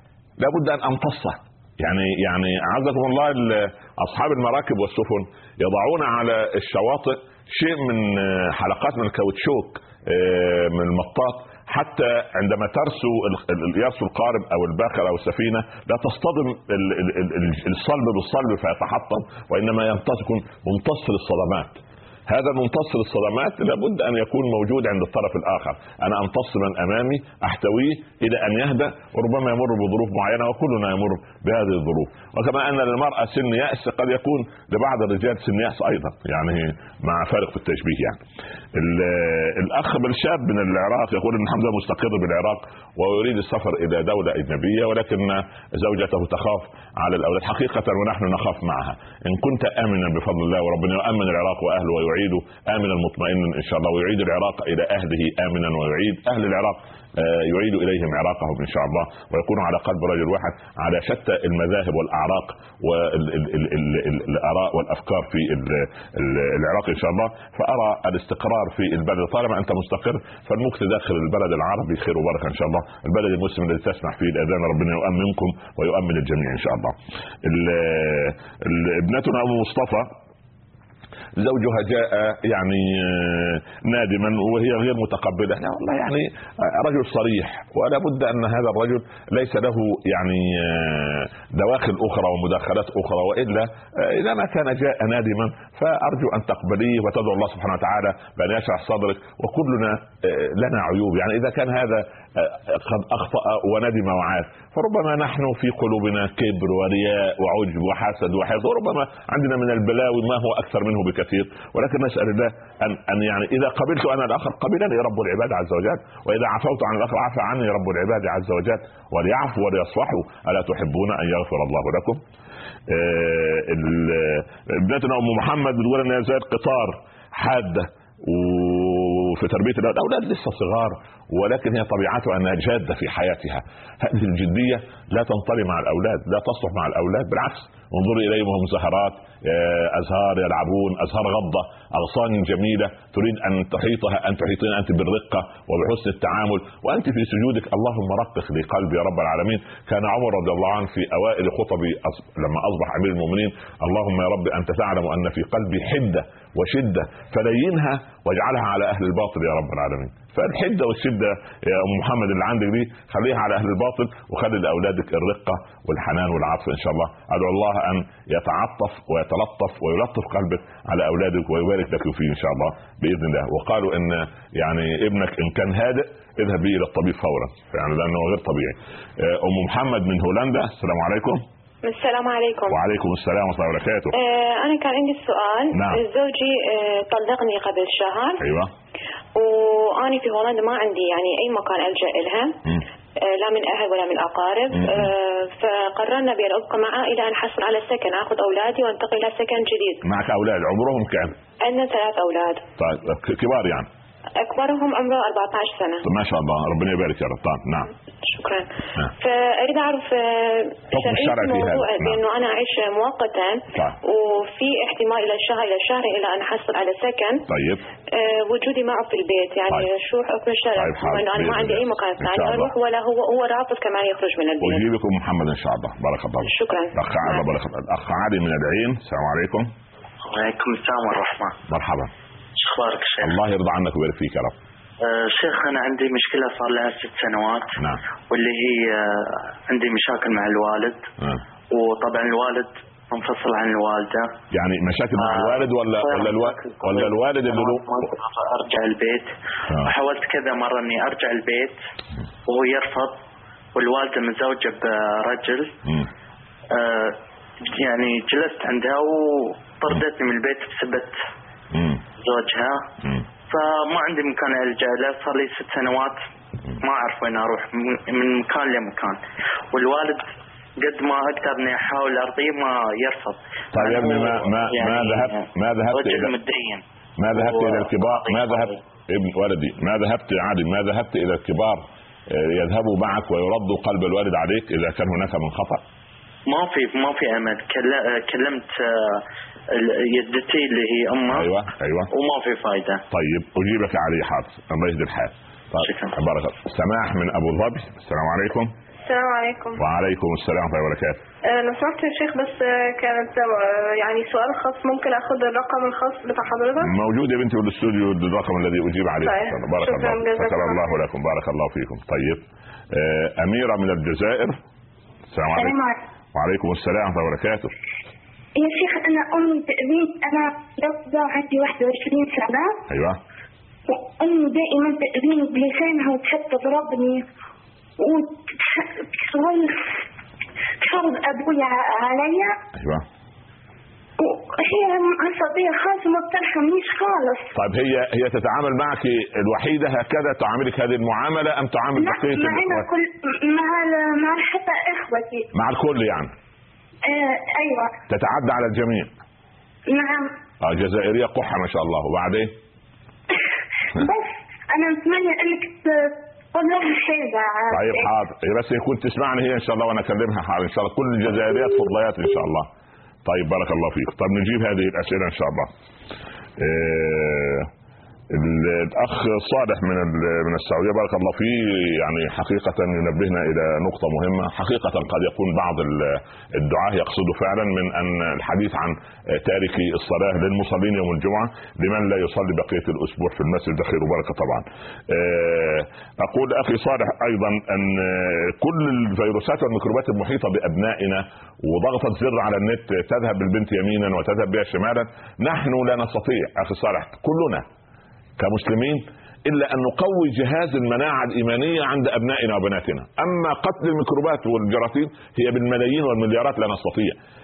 لا بد أن أمتصه. يعني يعني اعزكم الله ال- أصحاب المراكب والسفن يضعون على الشواطئ شيء من آه، حلقات من الكاوتشوك آه، من المطاط حتى عندما ترسو يرسو القارب أو الباخر أو السفينة لا تصطدم ال- ال- ال- الصلب بالصلب فيتحطم وإنما يكون ممتص للصدمات. هذا الممتص للصدمات لابد أن يكون موجود عند الطرف الآخر. أنا امتص من أمامي أحتويه إلى أن يهدأ وربما يمر بظروف معينة وكلنا يمر بهذه الظروف. وكما أن للمرأة سن يأس قد يكون لبعض الرجال سن يأس أيضا يعني مع فارق في التشبيه يعني. ال- الأخ بالشاب من العراق يقول إن حمزة مستقر بالعراق ويريد السفر إلى دولة أجنبية ولكن زوجته تخاف على الأولاد. حقيقة ونحن نخاف معها. إن كنت امنا بفضل الله وربنا يؤمن العراق وأهله ويعيده آمنا مطمئنا إن شاء الله ويعيد العراق إلى أهله آمنا ويعيد أهل العراق آه، يعيد إليهم عراقهم إن شاء الله ويكونوا على قلب رجل واحد على شتى المذاهب والأعراق والاراء والأفكار في ال- ال- العراق إن شاء الله. فأرى الاستقرار في البلد طالما أنت مستقر فالمكت داخل البلد العربي خير وبركة إن شاء الله. البلد المسلم الذي تسمع فيه الاذان ربنا يؤمنكم ويؤمن الجميع إن شاء الله. ال- ال- ابنتنا ام مصطفى زوجها جاء يعني آه، نادما وهي غير متقبلة. لا والله يعني آه، رجل صريح. ولا بد أن هذا الرجل ليس له يعني آه، دواخل أخرى ومداخلات أخرى. وإلا إذا ما كان جاء نادما فأرجو أن تقبليه وتدعو الله سبحانه وتعالى بأن يشرح صدرك. وكلنا لنا عيوب. يعني إذا كان هذا قد أخطأ وندم وعاد فربما نحن في قلوبنا كبر ورياء وعجب وحسد وحسد وربما عندنا من البلاوي ما هو أكثر منه بكثير. ولكن نسال الله ان أن يعني إذا قبلت أنا الآخر قبلني رب العباد عز وجل. وإذا عفوت عن الآخر عفى عني رب العباد عز وجل. وليعفوا وليصفحوا ألا تحبون أن يغفر الله لكم؟ آه، ابنتنا أم محمد بتقول إن هي زي القطار حادة. وفي تربية الأولاد أولاد لسه صغار. ولكن هي طبيعتها أنها جادة في حياتها. هذه الجدية لا تنطلي مع الأولاد لا تصلح مع الأولاد بالعكس. انظري إليهم وهم زهرات آه، أزهار يلعبون أزهار غضة أغصان جميلة تريد أن تحيطها أن تحيطين أنت بالرقة وبحسن التعامل وأنت في سجودك. اللهم رقق لي قلبي يا رب العالمين. كان عمر رضي الله عنه في أوائل خطبه أص- لما أصبح أمير المؤمنين. اللهم يا رب أنت تعلم أن في قلبي حدة وشدة فلينها واجعلها على أهل الباطل يا رب العالمين. فالحدة والشدة يا أم محمد اللي عندك دي خليها على أهل الباطل وخلي لأولادك الرقة والحنان والعطف إن شاء الله. أدعو الله أن يتعطف ويتلطف ويلطف قلبك على أولادك ويبارك لك فيه إن شاء الله بإذن الله. وقالوا إن يعني ابنك إن كان هادئ اذهب به إلى الطبيب فورا. يعني لأنه غير طبيعي. أم محمد من هولندا السلام عليكم. السلام عليكم. وعليكم السلام ورحمة الله وبركاته. آه أنا كان عندي سؤال. نعم. زوجي آه طلقني قبل شهر. أيوه. وأنا في هولندا ما عندي يعني أي مكان ألجأ لها. آه لا من أهل ولا من. آه فقررنا بأن أبقى معه إلى أن أحصل على سكن أخذ أولادي وأنتقل إلى سكن جديد. معك أولاد؟ عمرهم كام؟ عندنا ثلاث أولاد. طيب كبار يعني. أكبرهم عمره 14 سنة طيب ما شاء الله ربنا يبارك يا رب طيب نعم شكرا نعم. فأريد أعرف آه، حكم الشرع في هذا. الموضوع نعم. بأنه أنا أعيش مؤقتا طيب. وفي احتمال إلى شهر إلى شهرين إلى أن أحصل على سكن طيب آه، وجودي معه في البيت يعني طيب. شو حكم الشرع طيب، حاضر. انه أنا ما عندي أي. مكان ثاني. أروح ولا هو هو رافض كمان يخرج من البيت ويجيبكم محمد إن شاء الله بارك الله فيك. شكرا الاخ علي بارك الله الاخ علي من العين السلام عليكم وعليكم السلام والرحمة مرحبا أخبارك شيخ؟ الله يرضى عنك ويبارك فيك يا رب آه، شيخ أنا عندي مشكلة صار لها ست سنوات نعم واللي هي آه، عندي مشاكل مع الوالد آه. وطبعا الوالد منفصل عن الوالدة يعني مشاكل مع الوالد ولا ولا الوالد ولا الوالد اللي له أرجع البيت آه. وحاولت كذا مرة إني أرجع البيت وهو يرفض والوالدة متزوجة برجل. آه، يعني جلست عندها وطردتني من البيت بسبة مم. زوجها. فما عندي مكان الجا له صار لي ست سنوات. ما أعرف وين أروح. من- مكان لمكان. والوالد قد ما أقدر إني أحاول أرضيه ما يرفض. طيب يا ابني ما ما ما يعني ذهبت ما ذهبت إلى متدين. ما ذهبت إلى الكبار ما ذهبت ابن ولدي ما ذهبت يا علي ما ذهبت إلى الكبار آه، يذهبوا معك ويردوا قلب الوالد عليك إذا كان هناك من خطأ. ما في ما في أمل. كل- كلمت آه، يدتي اللي هي امه أيوه أيوه. وما في فايدة. طيب أجيبك يا علي حاضر الله يهدي الحال طيب بارك الله سماح من أبو ظبي. السلام عليكم. السلام عليكم. وعليكم السلام ورحمة الله وبركاته. لو سمحت يا شيخ بس آه، كانت آه، يعني سؤال خاص. ممكن آخد الرقم الخاص بتاع حضرتك؟ موجود يا بنتي بالاستوديو الرقم الذي أجيب عليه. طيب. بارك شكراً الله شكر الله لكم. بارك الله فيكم. طيب أميرة من الجزائر. السلام عليكم. وعليكم السلام ورحمة الله وبركاته. يا شيخ أنا أمي تأذين أنا لو عندي 21 سنة. أيوه. وأمي دائما تأذيني بلسانها وتحب تضربني وتحاول تفرض أبويا عليا. أيوه. وهي عصبية خالص وما بترحمنيش خالص. طيب هي هي تتعامل معك الوحيدة هكذا؟ تعاملك هذه المعاملة أم تعامل معنا ال- كل مع مع حتى إخوتي. مع الكل يعني. آه أيوة. تتعدى على الجميع. نعم. آه جزائرية قحة ما شاء الله. وبعدين؟ بس أنا أتمنى إنك ت- تقول حاجة. طيب حاضر. هي بس كنت تسمعني هي إن شاء الله وأنا أكلمها حاضر. إن شاء الله كل الجزائريات فضليات إن شاء الله. طيب بارك الله فيك. طب نجيب هذه الأسئلة إن شاء الله. ال- الأخ صالح من من السعودية بارك الله فيه يعني حقيقة ينبهنا إلى نقطة مهمة حقيقة قد يكون بعض ال- الدعاة يقصد فعلا من أن الحديث عن تاركي الصلاة للمصلين يوم الجمعة لمن لا يصلي بقية الأسبوع في المسجد ده خير وبركة طبعا. آه، أقول أخي صالح أيضا أن كل الفيروسات والميكروبات المحيطة بأبنائنا وضغطه زر على النت تذهب بالبنت يمينا وتذهب بها شمالا نحن لا نستطيع أخي صالح كلنا كمسلمين إلا أن نقوي جهاز المناعة الإيمانية عند أبنائنا وبناتنا، أما قتل الميكروبات والجراثيم هي بالملايين والمليارات لا نستطيع.